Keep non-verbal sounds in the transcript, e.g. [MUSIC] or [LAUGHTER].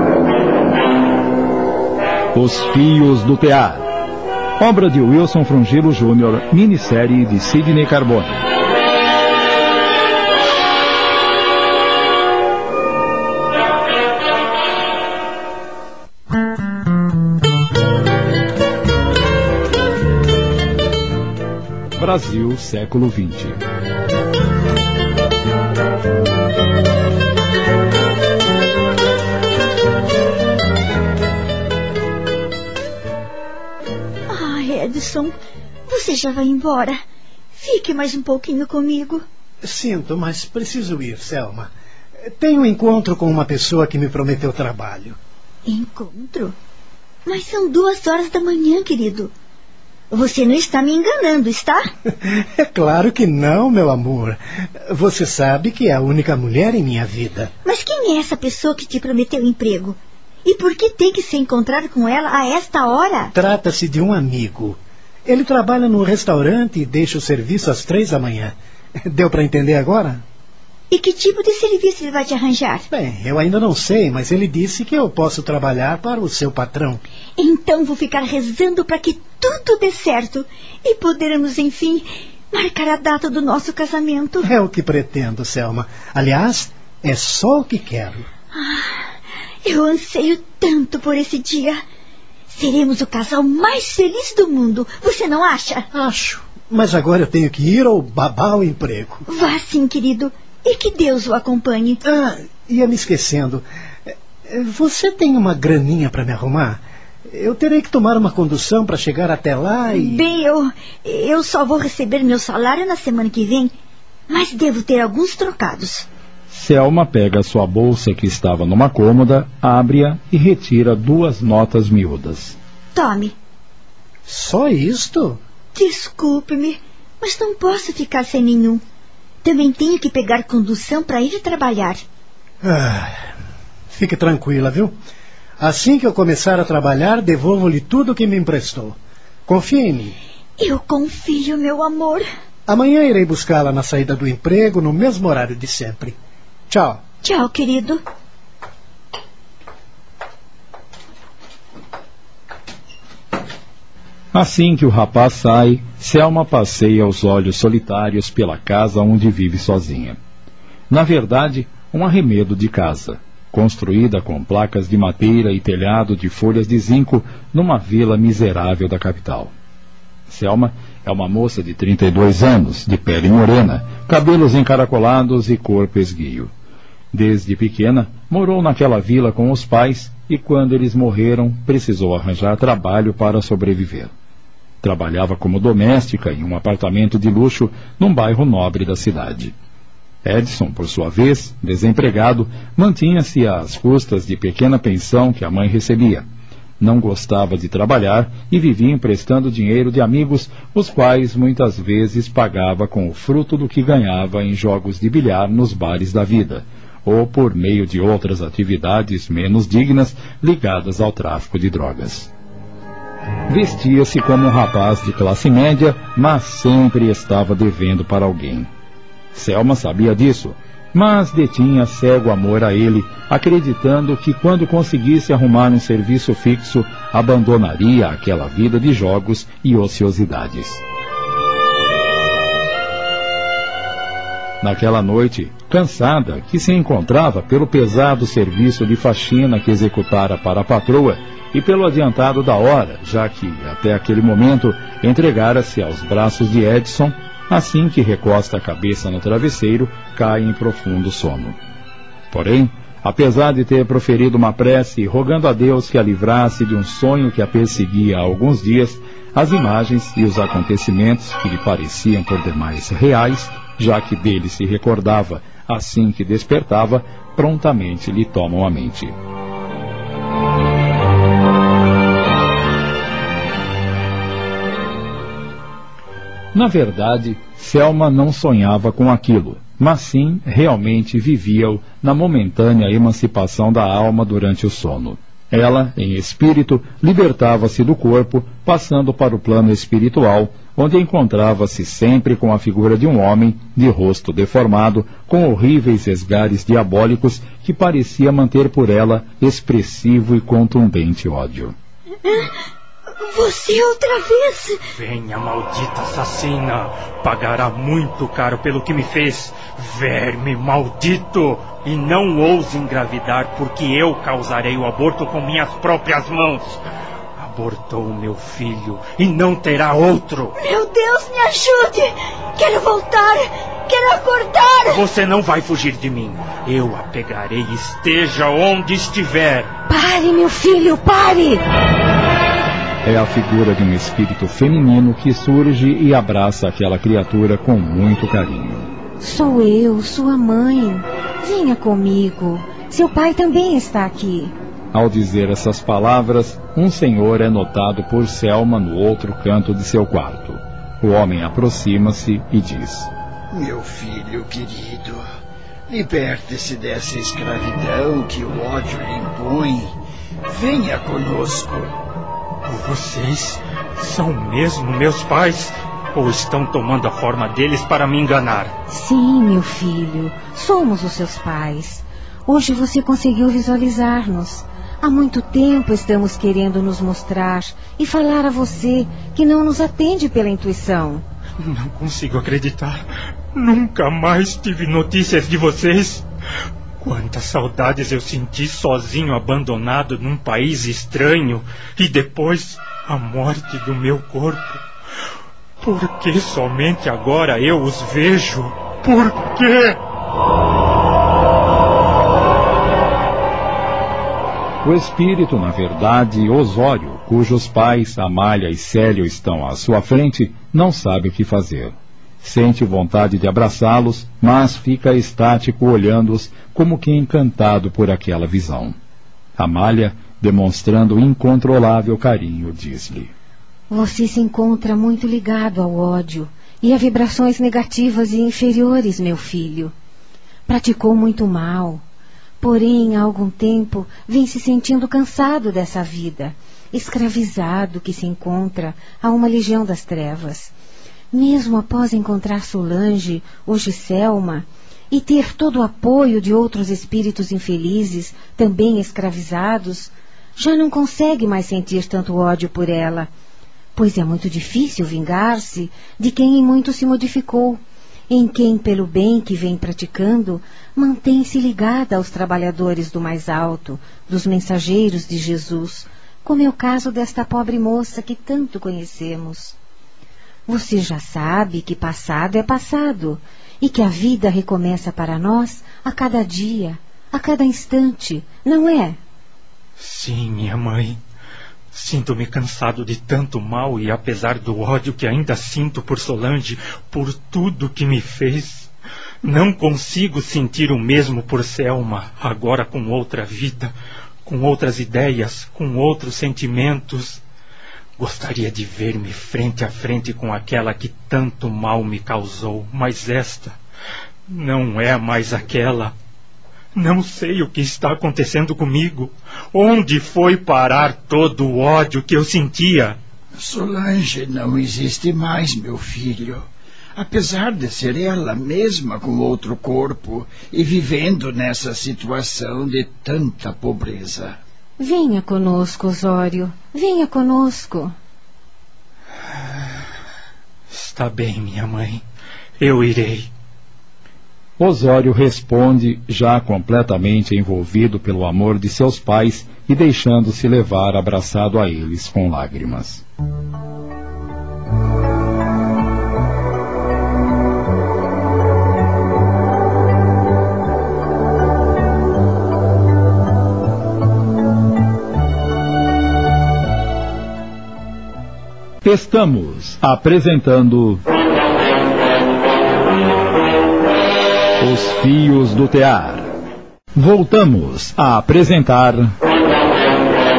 Os Fios do Tear. Obra de Wilson Frungilo Jr., minissérie de Sidney Carbone. Brasil, século XX. Ah, Edson, você já vai embora. Fique mais um pouquinho comigo. Sinto, mas preciso ir, Selma. Tenho um encontro com uma pessoa que me prometeu trabalho. Encontro? Mas são duas horas da manhã, querido. Você não está me enganando, está? [LAUGHS] É claro que não, meu amor. Você sabe que é a única mulher em minha vida. Mas quem é essa pessoa que te prometeu emprego? E por que tem que se encontrar com ela a esta hora? Trata-se de um amigo. Ele trabalha num restaurante e deixa o serviço às três da manhã. Deu para entender agora? E que tipo de serviço ele vai te arranjar? Bem, eu ainda não sei, mas ele disse que eu posso trabalhar para o seu patrão. Então vou ficar rezando para que tudo dê certo e podermos, enfim, marcar a data do nosso casamento. É o que pretendo, Selma. Aliás, é só o que quero. Ah, eu anseio tanto por esse dia. Seremos o casal mais feliz do mundo. Você não acha? Acho. Mas agora eu tenho que ir ou babar o emprego. Vá sim, querido. E que Deus o acompanhe. Ah, ia me esquecendo. Você tem uma graninha para me arrumar? Eu terei que tomar uma condução para chegar até lá e. Bem, eu, eu só vou receber meu salário na semana que vem, mas devo ter alguns trocados. Selma pega sua bolsa que estava numa cômoda, abre-a e retira duas notas miúdas. Tome. Só isto? Desculpe-me, mas não posso ficar sem nenhum. Também tenho que pegar condução para ir trabalhar. Ah, fique tranquila, viu? Assim que eu começar a trabalhar, devolvo-lhe tudo o que me emprestou. Confie em mim. Eu confio, meu amor. Amanhã irei buscá-la na saída do emprego, no mesmo horário de sempre. Tchau. Tchau, querido. Assim que o rapaz sai, Selma passeia os olhos solitários pela casa onde vive sozinha. Na verdade, um arremedo de casa, construída com placas de madeira e telhado de folhas de zinco numa vila miserável da capital. Selma é uma moça de 32 anos, de pele morena, cabelos encaracolados e corpo esguio. Desde pequena, morou naquela vila com os pais e, quando eles morreram, precisou arranjar trabalho para sobreviver. Trabalhava como doméstica em um apartamento de luxo num bairro nobre da cidade. Edson, por sua vez, desempregado, mantinha-se às custas de pequena pensão que a mãe recebia. Não gostava de trabalhar e vivia emprestando dinheiro de amigos, os quais muitas vezes pagava com o fruto do que ganhava em jogos de bilhar nos bares da vida, ou por meio de outras atividades menos dignas ligadas ao tráfico de drogas. Vestia-se como um rapaz de classe média, mas sempre estava devendo para alguém. Selma sabia disso, mas detinha cego amor a ele, acreditando que quando conseguisse arrumar um serviço fixo, abandonaria aquela vida de jogos e ociosidades. Naquela noite, cansada, que se encontrava pelo pesado serviço de faxina que executara para a patroa e pelo adiantado da hora, já que, até aquele momento, entregara-se aos braços de Edson, assim que recosta a cabeça no travesseiro, cai em profundo sono. Porém, apesar de ter proferido uma prece rogando a Deus que a livrasse de um sonho que a perseguia há alguns dias, as imagens e os acontecimentos que lhe pareciam por demais reais já que dele se recordava assim que despertava, prontamente lhe tomam a mente. Na verdade, Selma não sonhava com aquilo, mas sim realmente vivia-o na momentânea emancipação da alma durante o sono. Ela, em espírito, libertava-se do corpo, passando para o plano espiritual, onde encontrava-se sempre com a figura de um homem, de rosto deformado, com horríveis esgares diabólicos, que parecia manter por ela expressivo e contundente ódio. [LAUGHS] Você outra vez? Venha, maldita assassina! Pagará muito caro pelo que me fez. Verme maldito! E não ouse engravidar, porque eu causarei o aborto com minhas próprias mãos. Abortou meu filho e não terá outro. Meu Deus, me ajude! Quero voltar! Quero acordar! Você não vai fugir de mim. Eu a pegarei, esteja onde estiver. Pare, meu filho, pare! É a figura de um espírito feminino que surge e abraça aquela criatura com muito carinho. Sou eu, sua mãe. Venha comigo. Seu pai também está aqui. Ao dizer essas palavras, um senhor é notado por Selma no outro canto de seu quarto. O homem aproxima-se e diz: Meu filho querido, liberte-se dessa escravidão que o ódio lhe impõe. Venha conosco. Vocês são mesmo meus pais? Ou estão tomando a forma deles para me enganar? Sim, meu filho. Somos os seus pais. Hoje você conseguiu visualizar-nos. Há muito tempo estamos querendo nos mostrar e falar a você que não nos atende pela intuição. Não consigo acreditar. Nunca mais tive notícias de vocês. Quantas saudades eu senti sozinho, abandonado num país estranho, e depois a morte do meu corpo. Por que somente agora eu os vejo? Por quê? O espírito, na verdade, Osório, cujos pais, Amália e Célio estão à sua frente, não sabe o que fazer. Sente vontade de abraçá-los, mas fica estático olhando-os como que encantado por aquela visão. Amália, demonstrando incontrolável carinho, diz-lhe: Você se encontra muito ligado ao ódio e a vibrações negativas e inferiores, meu filho. Praticou muito mal. Porém, há algum tempo vem se sentindo cansado dessa vida, escravizado que se encontra a uma legião das trevas. Mesmo após encontrar Solange, hoje Selma, e ter todo o apoio de outros espíritos infelizes, também escravizados, já não consegue mais sentir tanto ódio por ela, pois é muito difícil vingar-se de quem em muito se modificou, em quem, pelo bem que vem praticando, mantém-se ligada aos trabalhadores do mais alto, dos mensageiros de Jesus, como é o caso desta pobre moça que tanto conhecemos. Você já sabe que passado é passado e que a vida recomeça para nós a cada dia, a cada instante, não é? Sim, minha mãe. Sinto-me cansado de tanto mal e apesar do ódio que ainda sinto por Solange, por tudo que me fez, não consigo sentir o mesmo por Selma, agora com outra vida, com outras ideias, com outros sentimentos. Gostaria de ver-me frente a frente com aquela que tanto mal me causou, mas esta não é mais aquela. Não sei o que está acontecendo comigo. Onde foi parar todo o ódio que eu sentia? Solange não existe mais, meu filho. Apesar de ser ela mesma com outro corpo e vivendo nessa situação de tanta pobreza. Venha conosco, Osório. Venha conosco. Está bem, minha mãe. Eu irei. Osório responde, já completamente envolvido pelo amor de seus pais e deixando-se levar abraçado a eles com lágrimas. Estamos apresentando Os Fios do Tear. Voltamos a apresentar Os